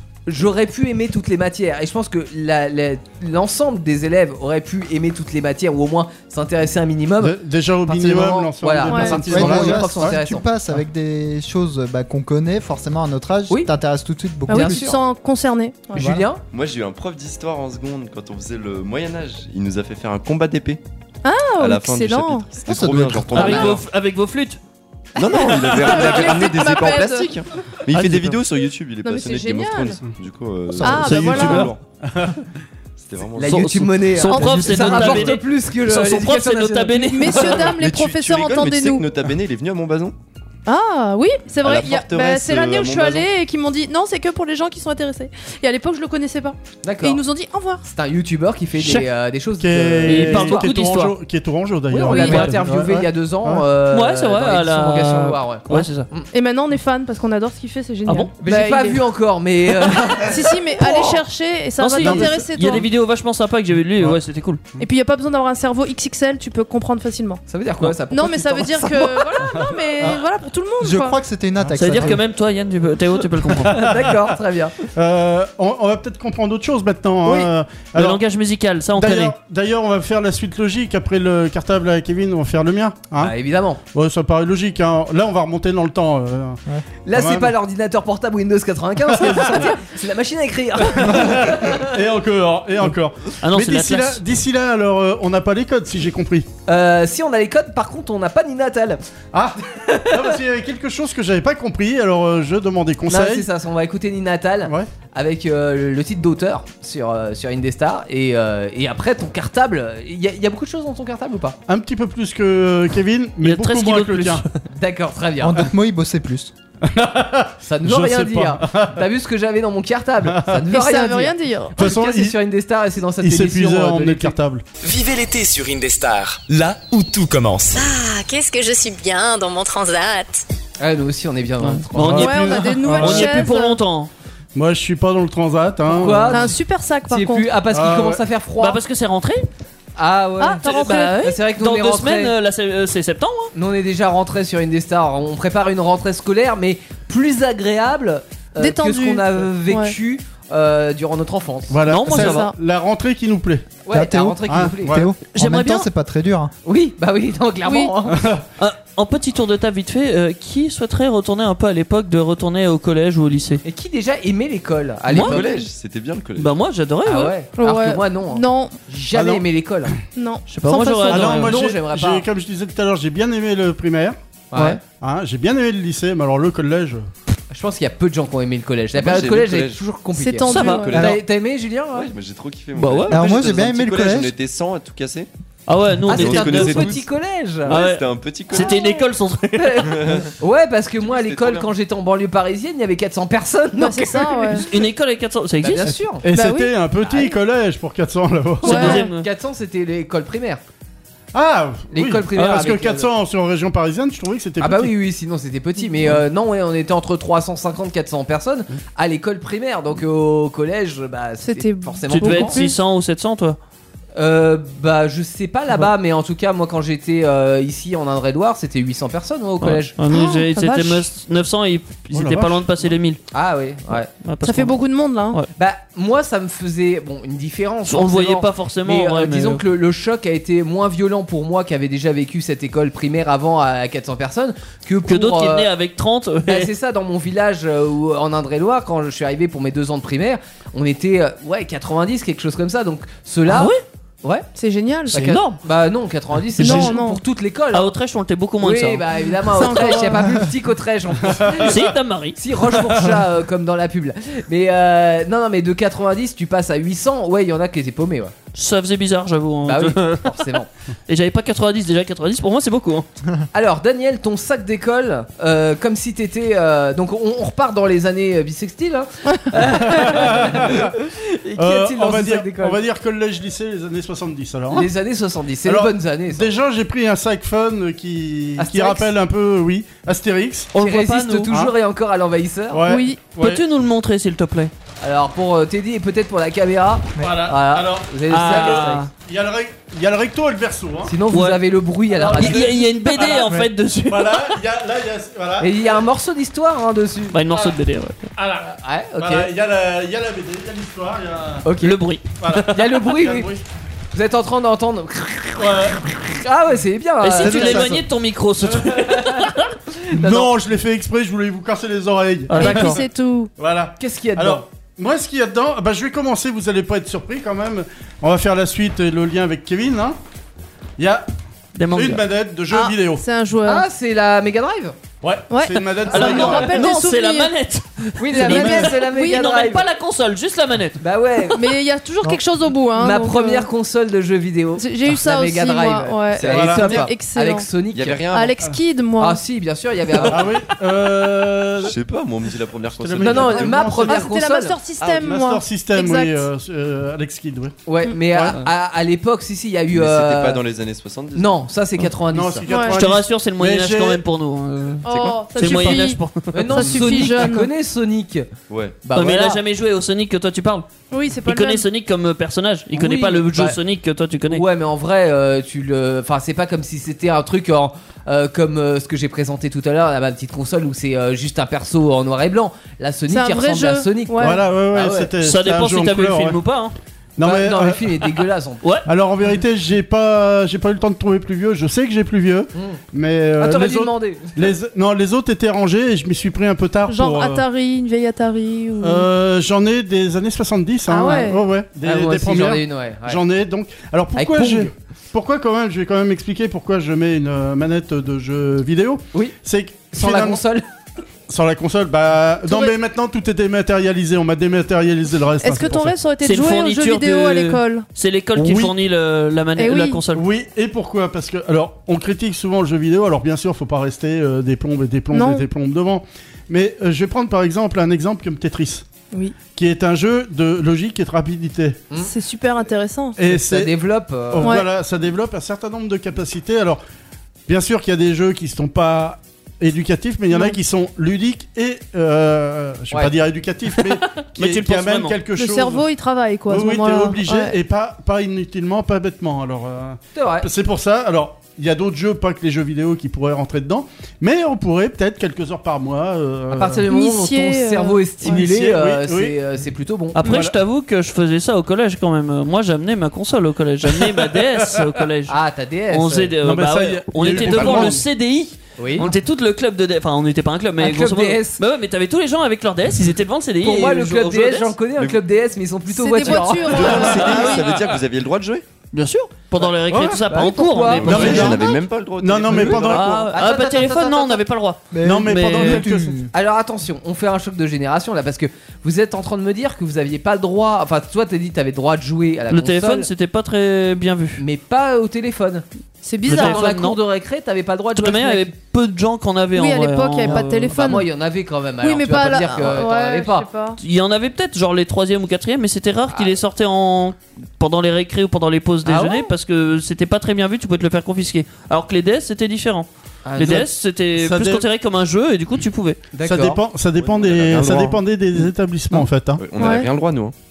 j'aurais pu aimer toutes les matières. Et je pense que la- la- l'ensemble des élèves auraient pu aimer toutes les matières ou au moins s'intéresser un minimum. Dé- déjà au partir du moment- minimum, l'ensemble des voilà, à personnes partir qui du sont moment là, où il y a ouais. profs sont si tu intéressants. passes avec des choses bah, qu'on connaît forcément à notre âge, Oui. tu t'intéresses tout de suite beaucoup Ah oui, Bien tu plus. te sûr. sens concerné. Ouais. Julien Moi j'ai eu un prof d'histoire en seconde quand on faisait le Moyen Âge. Il nous a fait faire un combat d'épée. Ah, à la fin du excellent. chapitre. C'était Ah, ça trop doit bien, être je retombe Avec dedans. vos, avec vos flûtes. Non, non, il avait, il avait ramené des épées en m'appelle. plastique. Mais il Ah, fait c'est des vidéos sur YouTube, il est Non, mais passionné de c'est Game of génial. Thrones. Du coup, euh, Ah, C'est bah voilà. youtubeur. c'était vraiment La Son- YouTube son- monnaie. son hein. prof, c'est ça Nota rapporte Bene. plus que le. Son- Son prof, l'éducation c'est Nota nationale. Bene. Messieurs, dames, les Mais tu- tu professeurs, rigoles, mais Tu sais entendez-nous. que Nota Bene, il est venu à Montbazon. Ah oui, c'est À vrai. la il y a- forteresse, bah, c'est l'année où euh, à je suis Montbazon. allée et qui m'ont dit non, c'est que pour les gens qui sont intéressés. Et à l'époque, je le connaissais pas. Et ils D'accord. nous ont dit au revoir. C'est un YouTuber qui fait Chef. des, euh, des choses. Qui de- est, Il parle qui beaucoup est d'histoire. Tourangeau- Qui est Tourangeau Oui, d'ailleurs. on Oui, l'avait ouais. interviewé il y a deux ans. Ouais. euh, Ouais, Bah, c'est vrai, dans à l'édition la- Vocation à voir, ouais. Ouais, c'est ça. Et maintenant, on est fan parce qu'on adore ce qu'il fait, c'est génial. Ah bon Mais Bah, j'ai pas il est- vu encore, mais. euh, Si, si, mais allez chercher et ça Non, va si, t'intéresser, Il y a toi. des vidéos vachement sympas que j'avais lues et ouais, c'était cool. Et puis, il n'y a pas besoin d'avoir un cerveau XXL, tu peux comprendre facilement. Ça veut dire quoi ça Non, mais ça veut dire que. Voilà, non, mais Ah. voilà, pour tout le monde. Je quoi. crois que c'était une attaque. Ça veut dire que David. même toi, Yann, tu peux- Théo, tu peux le comprendre. D'accord, très bien. Euh, on, on va peut-être comprendre autre chose maintenant. Oui. hein. Le Alors, langage musical, ça on connaît. d'ailleurs, d'ailleurs, on va faire la suite logique. Après le cartable à Kevin, on va faire le mien. hein. Bah, évidemment. Ouais, ça paraît logique. hein. Là, on va remonter dans le temps. euh. Là, Quand c'est même. pas l'ordinateur portable Windows 95, c'est- Ah, c'est- c'est la machine à écrire. Et encore, et encore. Ah non, Mais c'est d'ici là, l'Atlas. d'ici là, alors, euh, on n'a pas les codes, si j'ai compris. Euh, si on a les codes, par contre, on n'a pas ni natal. Ah, non, parce qu'il y avait quelque chose que j'avais pas compris. Alors, euh, je demandais Non, c'est conseil. ça, on va écouter Nina Natal Ouais. avec euh, le titre d'auteur sur, euh, sur Indestar et, euh, et après ton cartable. Il y, a- il y a beaucoup de choses dans ton cartable ou pas Un petit peu plus que euh, Kevin, y mais a 13 beaucoup moins kilos que le de tien. D'accord, très En bien. d'autres mots, il bossait plus. Ça ne je veut rien sais dire. T'as vu ce que j'avais dans mon cartable Ça ne veut Et ça rien veut dire. rien dire. De toute façon, En tout cas, c'est il, sur Indestar et c'est dans cette il émission. s'épuisait euh, à de emmener le l'été. cartable. Vivez l'été sur Indestar, là où tout commence. Ah, qu'est-ce que je suis bien dans mon transat. Ah, nous aussi, on est bien. dans le Ouais. transport. On y est ouais, plus. hein. on a des nouvelles On y est chaises. plus pour longtemps. Moi, je suis pas dans le transat. Hein. Pourquoi T'as un super sac par T'y es contre. plus- Ah, parce qu'il Ah, commence à faire froid. Bah parce que c'est rentré. Ah ouais. Ah, t'as rentré. Bah, c'est vrai que nous Dans on est deux rentrés- semaines, euh, là, c'est euh, c'est septembre. hein. nous, on est déjà rentré sur Indestar. On prépare une rentrée scolaire, mais plus agréable euh, que Détendue. ce qu'on a vécu euh, durant notre enfance. Voilà. Non, moi, C'est ça la- va. La rentrée qui nous plaît. Ouais, Là, t'as Théo rentré qui Ah, nous plaît. Ouais. Théo, en J'aimerais même temps, bien- c'est pas très dur. hein. Oui, bah oui, non, clairement. hein. Un, un petit tour de table vite fait. euh, qui souhaiterait retourner un peu à l'époque de retourner au collège ou au lycée Et qui déjà aimait l'école à Moi Le l'époque collège, c'était bien le collège. Bah moi j'adorais. Ah ouais. ouais. Alors Ouais. que moi non. hein. Non, J'ai Jamais Ah non. aimé l'école. non. Je sais pas, Sans moi, j'aurais façon. adoré. alors, non, moi, non, j'ai- j'aimerais j'ai- pas. comme je disais tout à l'heure, j'ai bien aimé le primaire. Ouais. hein, j'ai bien aimé le lycée, mais alors le collège. Je pense qu'il y a peu de gens qui ont aimé le collège. La Moi, période j'ai aimé collège le elle est collège. toujours C'est compliquée. tendu. Ça va. ouais. Que Euh, T'as Alors- t'as aimé Julien hein Ah, ouais Ouais, mais j'ai trop kiffé. Bah Moi. ouais. Alors, moi, j'ai bien aimé le On collège. était 100 à tout casser. Ah ouais, nous on Ah, était- c'était un on se connaissait tout petit tous. collège. Ah ouais. C'était un petit collège. C'était une école sans truc. Ouais, parce que moi à C'était l'école, trop bien. quand j'étais en banlieue parisienne, il y avait 400 personnes. Bah, donc- c'est ça, ouais. Une école avec 400. Ça Bah, Ah existe bien sûr. Et Bah c'était un petit collège pour 400 là-bas. C'est Ouais. deuxième. 400 c'était l'école primaire. Ah oui. L'école primaire Ah, Parce que euh, avec- euh, 400 sur région parisienne, je trouvais que c'était Ah bah petit. oui oui, sinon c'était petit mais euh, non, ouais, on était entre 350 400 personnes à l'école primaire donc euh, au collège bah c'était C'était forcément Tu devais beaucoup. être 600 ou 700 toi Euh, bah je sais pas là-bas mais en tout cas moi quand j'étais euh, ici en Indre-et-Loire, c'était 800 personnes moi, au collège. Ouais. Nous, Oh, j'ai- la C'était vache. meus- 900 et ils- ils Oh, la étaient pas vache. loin de passer les 1000. Ah oui, ouais. Ouais, parce Ça fait qu'on- beaucoup de monde là. hein. Ouais. Bah moi ça me faisait bon une différence. On le voyait forcément. pas forcément. Mais, euh, ouais, mais- disons que le, le choc a été moins violent pour moi qui avait déjà vécu cette école primaire avant à 400 personnes que pour que d'autres qui euh, venaient avec euh, 30. bah, c'est ça, dans mon village euh, où- en Indre-et-Loire, quand je suis arrivé pour mes deux ans de primaire, on était euh, ouais 90, quelque chose comme ça. Donc ceux-là, Ah ouais, ouais, C'est génial. bah, quat- Bah non, 90, c'est Non, pour- non. pour toute l'école. À Autrèche, on était beaucoup Ah moins oui, que ça. hein. bah évidemment, à Autrèche, il a pas plus petit qu'Autrèche en plus. Si, t'as Marie. Si Roche-Fourchat, euh, comme dans la pub. là. Mais euh, non, non, mais de 90, tu passes à 800. Ouais, il y en a qui étaient paumés, ouais. Ça faisait bizarre, j'avoue. hein. Bah oui, forcément. Et j'avais pas 90 déjà. 90 pour moi, c'est beaucoup. hein. Alors Daniel, ton sac d'école, euh, comme si t'étais... euh, donc on, on repart dans les années euh, bisextiles. Hein. Et qu'y Euh, a-t-il on, dans va ce dire, sac d'école on va dire collège-lycée les années 70 alors. hein. Les années 70, c'est les Alors, bonnes années. Ça. Déjà, j'ai pris un sac fun qui, Astérix. qui rappelle un peu, oui, Astérix. On Qui le voit pas, résiste nous. hein. toujours et encore à l'envahisseur. Ouais, Oui. ouais. Peux-tu nous le montrer, s'il te plaît Alors pour euh, Teddy et peut-être pour la caméra. Voilà. Voilà. Alors, Vous avez le Ah. sac. hein. il y, a le rec- il y a le recto et le verso. Hein. Sinon vous Ouais. avez le bruit à la radio. Il y, a- il y a une BD en fait dessus. Voilà, il y a, là, il y a, voilà. Et il y a un morceau d'histoire hein, dessus. Bah, une morceau de BD, ouais. Voilà. Ouais, ok. Voilà, il y a la- il y a la BD, il y a l'histoire, il y a. Ok. Le bruit. Voilà. Il y a le Il bruit, y a le oui. bruit. Euh, Vous êtes en train d'entendre. Ouais. Ah ouais, c'est bien. Et euh, si tu ça, l'éloignais ça. de ton micro, ce truc. Non, Non, non. je l'ai fait exprès, je voulais vous casser les oreilles. Ah, Et puis d'accord. c'est tout. Voilà. Qu'est-ce qu'il y a dedans Alors, moi, ce qu'il y a dedans, bah, je vais commencer, vous allez pas être surpris quand même. On va faire la suite et le lien avec Kevin. hein. Il y a Des mangas. une manette de jeu Ah. vidéo. C'est un joueur. Ah, c'est la Mega Drive Ouais, Ouais. c'est une manette de Alors, jeu il me vidéo. rappelle non, des c'est la souvenirs. manette. Oui, la Mega- manette, c'est la Oui, Mega non, Drive. même pas la console, juste la manette. Bah ouais, Mais il y a toujours Non. quelque chose au bout. Hein, ma donc, première euh, console de jeux vidéo. c'est- J'ai eu ça la aussi, Mega Drive. moi. ouais. C'est Elle est top. Excellent. Avec Sonic. Il y avait rien. avant. Alex Kidd, moi. Ah si, bien sûr, il y avait un- Ah oui, euh. Je sais pas, moi on me dit la première te le console. mets. Non, non, Ah, ma c'était Ah, première c'était la console. Master System, moi. Master System, Exact. oui, euh, euh, Alex Kidd, oui. Ouais, mais à, Ouais. à- à l'époque, si, si, il y a eu. Mais euh, c'était pas dans les années 70. Non, ça Ah, c'est 90. Non, ça. c'est Je 90. te rassure, c'est le Moyen-Âge j'ai- quand même pour nous. euh. Oh, ça C'est le Moyen-Âge suffit. pour. Mais Euh, non, Ça suffit, Sonic, jeune. tu connais Sonic Ouais. Bah Non, mais il voilà. a jamais joué au Sonic que toi tu parles. Oui, c'est pas Il le connaît même. Sonic comme euh, personnage. Il connaît Oui, pas le jeu bah- Sonic que toi tu connais. Ouais, mais en vrai, euh, tu le. Enfin, c'est pas comme si c'était un truc en- euh, comme euh, ce que j'ai présenté tout à l'heure, la ma petite console où c'est euh, juste un perso en noir et blanc. La Sonic, C'est un qui vrai ressemble jeu. à Sonic. Ouais. Voilà, ouais, ouais, Ah ouais. c'était. Ça c'était un dépend jeu si en t'as vu le couleur, film ouais. ou pas. hein. Non, Bah, mais, non, euh, le film est dégueulasse. en- Alors en vérité, j'ai pas, j'ai pas eu le temps de trouver plus vieux. Je sais que j'ai plus vieux, Mm. mais euh, Ah, t'aurais les, dû autres, demander. les non, les autres étaient rangés et je m'y suis pris un peu tard. Genre pour, euh, Atari, une vieille Atari. Ou... euh, j'en ai des années 70. hein. Ah ouais. Oh, ouais, des, Ah, moi des aussi, premières. J'en ai une, ouais. ouais. J'en ai donc. Alors Avec pourquoi Pong. j'ai pourquoi quand même, je vais quand même expliquer pourquoi je mets une euh, manette de jeu vidéo. Oui. C'est que Sans la finalement- console. sans la console, bah non est- mais maintenant tout est dématérialisé, on m'a dématérialisé le reste. hein, Est-ce que c'est ton pour ça. rêve, ça aurait été C'est de une jouer aux jeux fourniture vidéo de- à l'école C'est l'école qui Oui. fournit le- la manette, Eh oui. la console. Oui, et pourquoi Parce que, alors, on critique souvent le jeu vidéo, alors bien sûr, faut pas rester euh, des plombes et des plombes Non. et des plombes devant. Mais euh, je vais prendre par exemple un exemple comme Tetris, Oui. qui est un jeu de logique et de rapidité. Hmm. C'est super intéressant. Et Ça c'est. développe. euh, oh, Voilà, ça développe un certain nombre de capacités. Alors, bien sûr qu'il y a des jeux qui sont pas éducatifs, mais il y en a Non. qui sont ludiques et. euh, je vais Ouais. pas dire éducatifs, mais qui, Mais tu qui le penses amènent vraiment. quelque Le chose. cerveau, il travaille, quoi. à oui, ce oui, t'es moment-là. obligé Ouais. et pas, pas inutilement, pas bêtement. Alors. euh, C'est vrai. c'est pour ça, alors, il y a d'autres jeux, pas que les jeux vidéo, qui pourraient rentrer dedans, mais on pourrait peut-être quelques heures par mois. euh, À partir du moment où ton Initié, euh, cerveau est stimulé, Initié, euh, oui, c'est oui. euh, c'est plutôt bon. Après, Voilà. je t'avoue que je faisais ça au collège quand même. Euh, Moi, j'amenais ma console au collège. J'amenais ma DS au collège. Ah, ta DS. on faisait des- Non, euh, mais bah ça, ouais, y a- on y a eu était beaucoup de devant le monde. CDI. Oui. On était tout le club de DS. Enfin, on n'était pas un club, mais Un club grosso modo- DS. Bah ouais, mais t'avais tous les gens avec leur DS. Ils étaient devant le CDI. Pour et moi, ils le jouaient club aux jeux DS, j'en connais un Mais- club DS, mais ils sont plutôt C'est des voitures. voitures. Devant le euh, CDI, ah oui. ça veut dire que vous aviez le droit de jouer Bien sûr. Pendant les récré, Ouais. tout ça, Bah pas oui, en cours. pourquoi Non, mais Non, mais mais non. j'en avais même pas le droit. au Non, non, mais téléphone. pendant. Ah, Attends, ah, pas attends, téléphone, attends, non, on attends. n'avait pas le droit. Non, mais, mais- pendant mais quelques. Alors attention, on fait un choc de génération là parce que vous êtes en train de me dire que vous aviez pas le droit. Enfin, toi t'as dit que t'avais le droit de jouer à la Le console, téléphone, c'était pas très bien vu. mais pas au téléphone. C'est Le bizarre. Dans la téléphone, cour de récré, t'avais pas le droit De de toute jouer. manière, il y à ce avait mec. peu de gens qu'on avait. Oui, en à vrai, l'époque, il y en- avait pas de euh, téléphone. Enfin, bah, moi, il y en avait quand même. Oui, alors mais tu vas pas me là. dire que t'en avais Ouais, je pas. sais pas. Il y en avait peut-être, genre les troisième ou quatrième, mais c'était rare qu'il Ah. les sortait en... pendant les récré ou pendant les pauses Ah déjeuner ouais parce que c'était pas très bien vu, tu pouvais te le faire confisquer. Alors que les DS c'était différent. Ah, les non, DS c'était ça plus dé- considéré comme un jeu et du coup tu pouvais. Ça d'accord. dépend, ça dépend Ouais, on avait des, rien ça droit. dépendait des établissements en fait. hein. Ouais, On avait Ouais. rien le droit, nous. hein.